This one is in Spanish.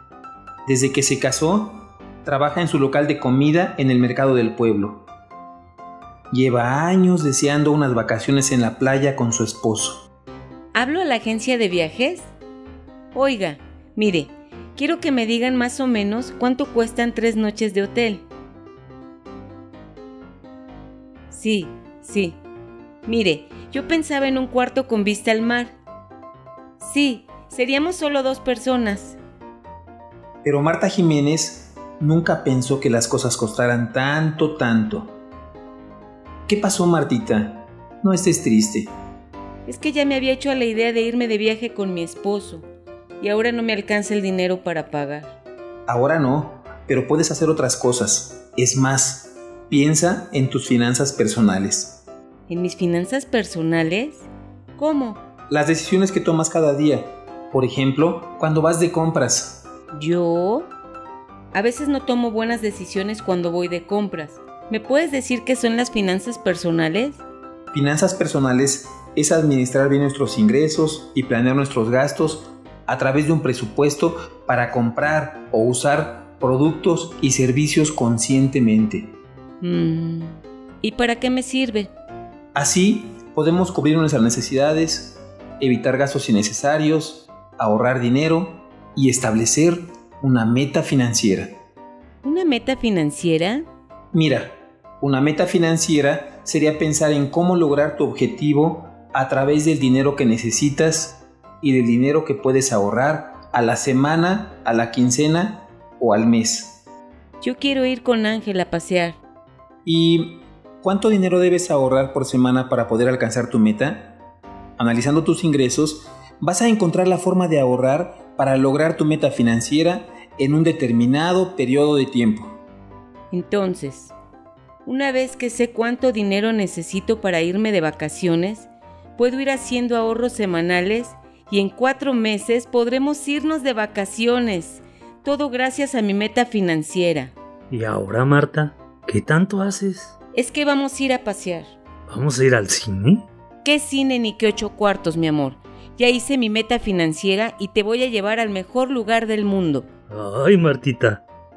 Desde que se casó, trabaja en su local de comida en el mercado del pueblo. Lleva años deseando unas vacaciones en la playa con su esposo. ¿Hablo a la agencia de viajes? Oiga, mire, quiero que me digan más o menos cuánto cuestan tres noches de hotel. Sí, sí. Mire, yo pensaba en un cuarto con vista al mar. Sí, seríamos solo dos personas. Pero Marta Jiménez nunca pensó que las cosas costaran tanto, tanto. ¿Qué pasó, Martita? No estés triste. Es que ya me había hecho a la idea de irme de viaje con mi esposo y ahora no me alcanza el dinero para pagar. Ahora no, pero puedes hacer otras cosas. Es más, piensa en tus finanzas personales. ¿En mis finanzas personales? ¿Cómo? Las decisiones que tomas cada día. Por ejemplo, cuando vas de compras. ¿Yo? A veces no tomo buenas decisiones cuando voy de compras. ¿Me puedes decir qué son las finanzas personales? Finanzas personales es administrar bien nuestros ingresos y planear nuestros gastos a través de un presupuesto para comprar o usar productos y servicios conscientemente. Mm, ¿Y para qué me sirve? Así podemos cubrir nuestras necesidades, evitar gastos innecesarios, ahorrar dinero y establecer una meta financiera. ¿Una meta financiera? Mira, una meta financiera sería pensar en cómo lograr tu objetivo a través del dinero que necesitas y del dinero que puedes ahorrar a la semana, a la quincena o al mes. Yo quiero ir con Ángel a pasear. ¿Y cuánto dinero debes ahorrar por semana para poder alcanzar tu meta? Analizando tus ingresos, vas a encontrar la forma de ahorrar para lograr tu meta financiera en un determinado periodo de tiempo. Entonces, una vez que sé cuánto dinero necesito para irme de vacaciones, puedo ir haciendo ahorros semanales y en cuatro meses podremos irnos de vacaciones. Todo gracias a mi meta financiera. ¿Y ahora, Marta? ¿Qué tanto haces? Es que vamos a ir a pasear. ¿Vamos a ir al cine? ¿Qué cine ni qué ocho cuartos, mi amor? Ya hice mi meta financiera y te voy a llevar al mejor lugar del mundo. Ay, Martita.